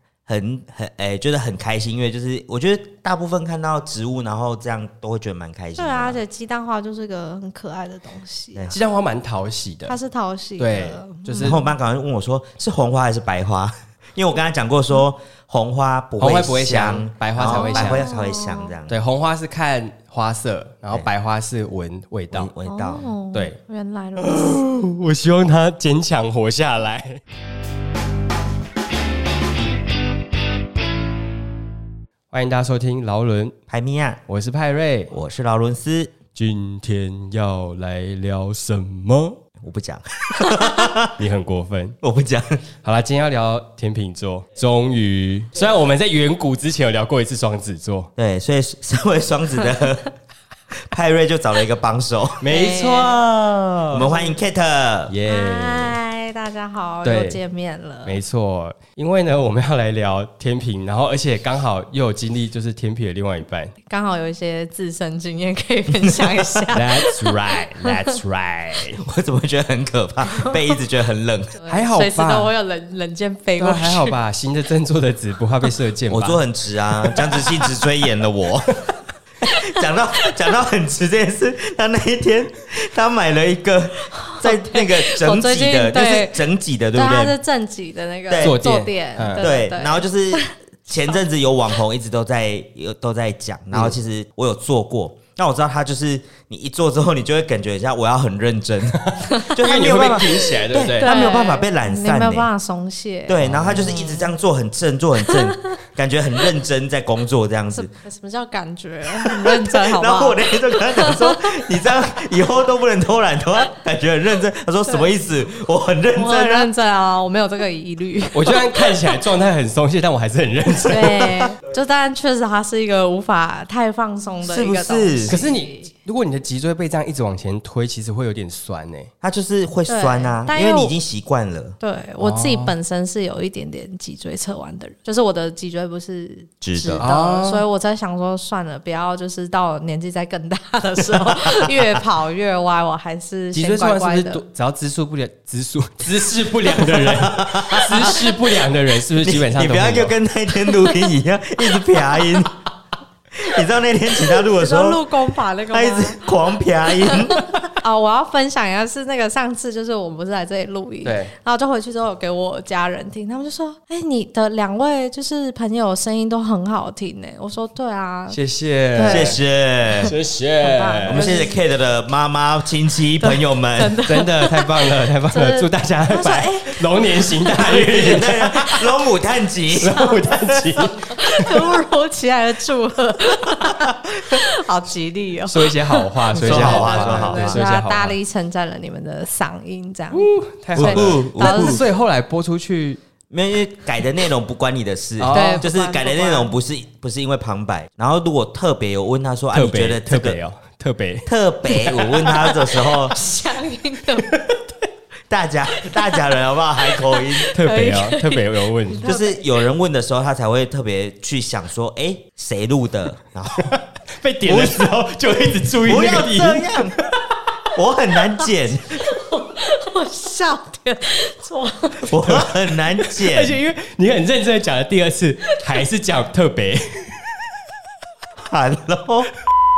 很很哎、觉得很开心，因为就是我觉得大部分看到植物，然后这样都会觉得蛮开心对的啊，而且鸡蛋花就是个很可爱的东西啊对，鸡蛋花蛮讨喜它的，是嗯讨喜对的，，就是然后我妈赶快问我说是红花还是白花， 因为我跟她讲过说红花不红花会不会香白花才然后会白香花才会香这样。对红花是看花色，然后白花是闻味道。味味道，哦对，原来如此。我希望他坚强活下来。欢迎大家收听劳伦，排米亚，我是派瑞，我是劳伦斯，今天要来聊什么？我不讲，你很过分。我不讲，好啦，今天要聊天秤座，终于，虽然我们在远古之前有聊过一次双子座，对，所以身为双子的派瑞就找了一个帮手，没错，我们欢迎 Kate。耶、嗨，大家好，对又见面了。没错，因为呢，我们要来聊天平，然后而且刚好又有经历，就是天平的另外一半。。刚好有一些自身经验可以分享一 下 That's right, that's right。我怎么觉得很可怕？被一直觉得很冷。还好吧随时都会有冷冷箭飞过都啊去。还好 吧，行的正坐的直，不怕被射箭吧。我做很直啊，江直系直追演了我。 讲到讲到很直这件事，他那一天他买了一个在那个整脊的，我最近就对是整脊的，对 对，啊不他是对？正己的那个对坐坐垫垫嗯，对，对。然后就是前阵子有网红一直都在有都在讲，然后其实我有做过。那我知道他就是你一做之后，你就会感觉一下我要很认真， 就因为他没你有会办被法拼起来，对不对？对他没有办法被懒散你没有呢办法松懈。，对，然后他就是一直这样做很正，做很正， 感觉很认真在工作这样什子。什么叫感觉？ 很认真，好不 然后好我？那天就跟他讲说：“你这样以后都不能偷懒，偷懒感觉很认真。”他说：“什么意思？我很认我很真啊认真啊，我没有这个疑虑。我就算看起来状态很松懈，但我还是很认真。对，就但确实它是一个无法太放松的是一不个东西。是可是你，如果你的脊椎被这样一直往前推，其实会有点酸欸呢、他就是会酸啊，对但因为因为你我已经习惯了。对我自己本身是有一点点脊椎侧弯的人，就是我的脊椎不是直直的的，哦所以我在想说，算了，不要就是到年纪再更大的 时候越跑越歪，我还是脊先椎酸是乖不乖是的。多？只要姿势不良、姿 势姿势不良的人，姿势不良的人是不是你基本上你都不会要就有跟那天录音一样，一直啪 音。你知道那天请他录的你时说候，录功法那个他一直吗？狂啪音。 啊、我要分享一下，是那个上次就是我们不是来这里录音，对，然后就回去之后有给我家人听，他们就说：“哎、你的两位就是朋友声音都很好听呢。”我说：“对啊， 谢谢，谢谢，谢谢我们谢谢 Kate 的妈妈、亲戚、朋友们。真的太棒了，太棒真了！的祝大家说哎百龙年行大运， 对啊，龙母探吉。龙虎大 吉，突如其来的祝贺， 好吉利哦！说一些好话，说一些好话，说好 话对说好话说一些他好大话。力称赞了你们的嗓音，这样 太好呜了呼！但呜呼所以后来播出去，没有，因为改的内容不关你的事，哦对，就是改的内容不是不是因为旁白。然后如果特别，我问他说，啊，特你觉别得特这个别哦，特别特别，我问他的时候 相应的大家大家人好不好？海口音，特别哦， 特别有问题。就是有人问的时候，他才会特别去想说，哎，谁录的？然后被点的时候就一直注意不那要个这音，样，我很难剪， 我笑点错，我很难而剪，且因为你很认真的讲了第二次，还是讲特别。喊喽。